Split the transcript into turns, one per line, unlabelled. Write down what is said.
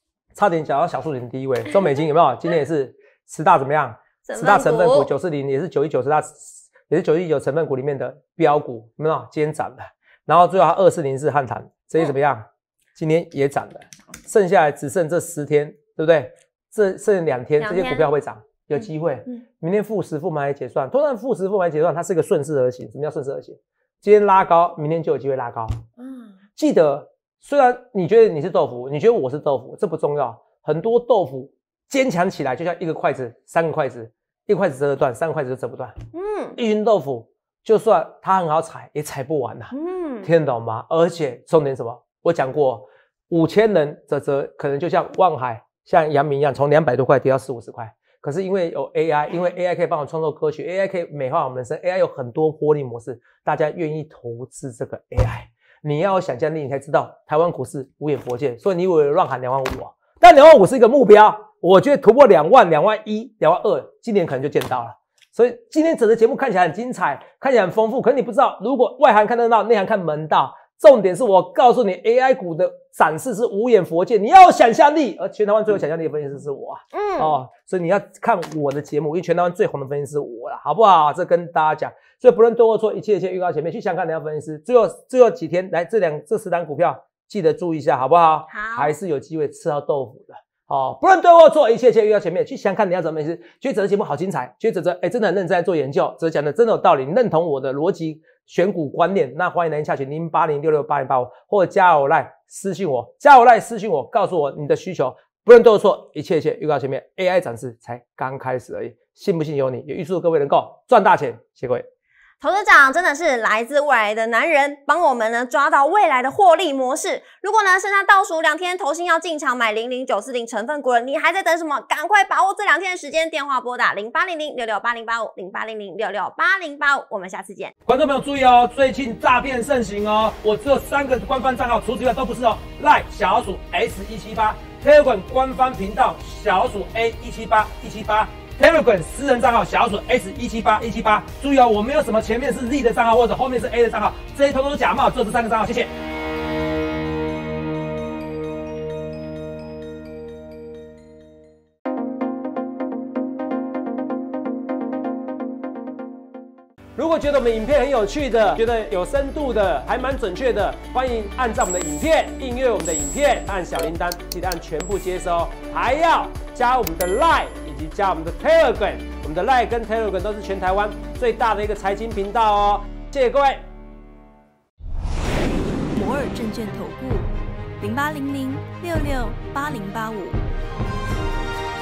差点讲到小数点第一位，中美金有没有？今天也是 十大怎么样？十大成分股九四零也是九一九十大，也是九一九成分股里面的标股，有没有？今天涨了，然后最后二四零四汉唐，这些怎么样？今天也涨了，剩下来只剩这十天，对不对？这剩两天，这些股票会涨，有机会。
嗯
明天负十负买结算，通常负十负买结算，它是一个顺势而行。什么叫顺势而行？今天拉高，明天就有机会拉高。
嗯，
记得，虽然你觉得你是豆腐，你觉得我是豆腐，这不重要。很多豆腐坚强起来，就像一个筷子、三个筷子，一个筷子折得断，三个筷子就折不断。
嗯
一群豆腐，就算它很好踩，也踩不完呐、
嗯，
听得懂吗？而且重点什么？我讲过，五千人则则可能就像望海、像阳明一样，从两百多块跌到四五十块。可是因为有 AI，因为 AI 可以帮我创作歌曲，AI 可以美化我们人生，AI 有很多获利模式，大家愿意投资这个 AI。你要有想象力，你才知道台湾股市无眼佛界。所以你以为乱喊两万五啊？但两万五是一个目标，我觉得突破两万、两万一、两万二，今年可能就见到了。所以今天整个节目看起来很精彩，看起来很丰富，可是你不知道，如果外行看得到，内行看门道。重点是我告诉你，AI 股的展示是无眼佛界，你要有想象力，而全台湾最有想象力的分析师是我啊。
嗯，
哦，所以你要看我的节目，因为全台湾最红的分析师是我了，好不好？这跟大家讲，所以不论对或错，一切一切预告前面去想看哪家分析师，最后最后几天来这两这十单股票记得注意一下，好不好？
好
还是有机会吃到豆腐的。哦，不论对或错，一切一切预告前面去想看你要怎么分析师，觉得这个节目好精彩，觉得这哎真的很认真在做研究，哲讲的真的有道理，你认同我的逻辑选股观念，那欢迎来下群零八零六六八零八五，或者加我赖私信我，加我赖私信我，告诉我你的需求，不论对或错，一切一切预告前面 AI 展示才刚开始而已，信不信由你，也预祝各位能够赚大钱，谢谢各位。
投资长真的是来自未来的男人，帮我们呢抓到未来的获利模式。如果呢剩下倒数两天，投信要进场买零零九四零成分股了，你还在等什么？赶快把握这两天的时间，电话拨打零八零零六六八零八五零八零零六六八零八五，我们下次见。
观众朋友注意哦，最近诈骗盛行哦，我只有三个官方账号，除此之外都不是哦。赖小鼠 S 一七八，Telegram 官方频道小鼠 A 一七八一七八，Telegram 私人账号小鼠 S 一七八一七八。注意哦，我没有什么前面是 Z 的账号或者后面是 A 的账号，这些统统假冒，只有这三个账号，谢谢。如果觉得我们影片很有趣的，觉得有深度的，还蛮准确的，欢迎按照我们的影片，订阅我们的影片，按小铃铛，记得按全部接收，还要加我们的 Line 及加我们的 Telegram，我们的 Line 跟 Telegram 都是全台湾最大的一个财经频道哦，谢谢各位。
摩尔证券投顾零八零零六六八零八五。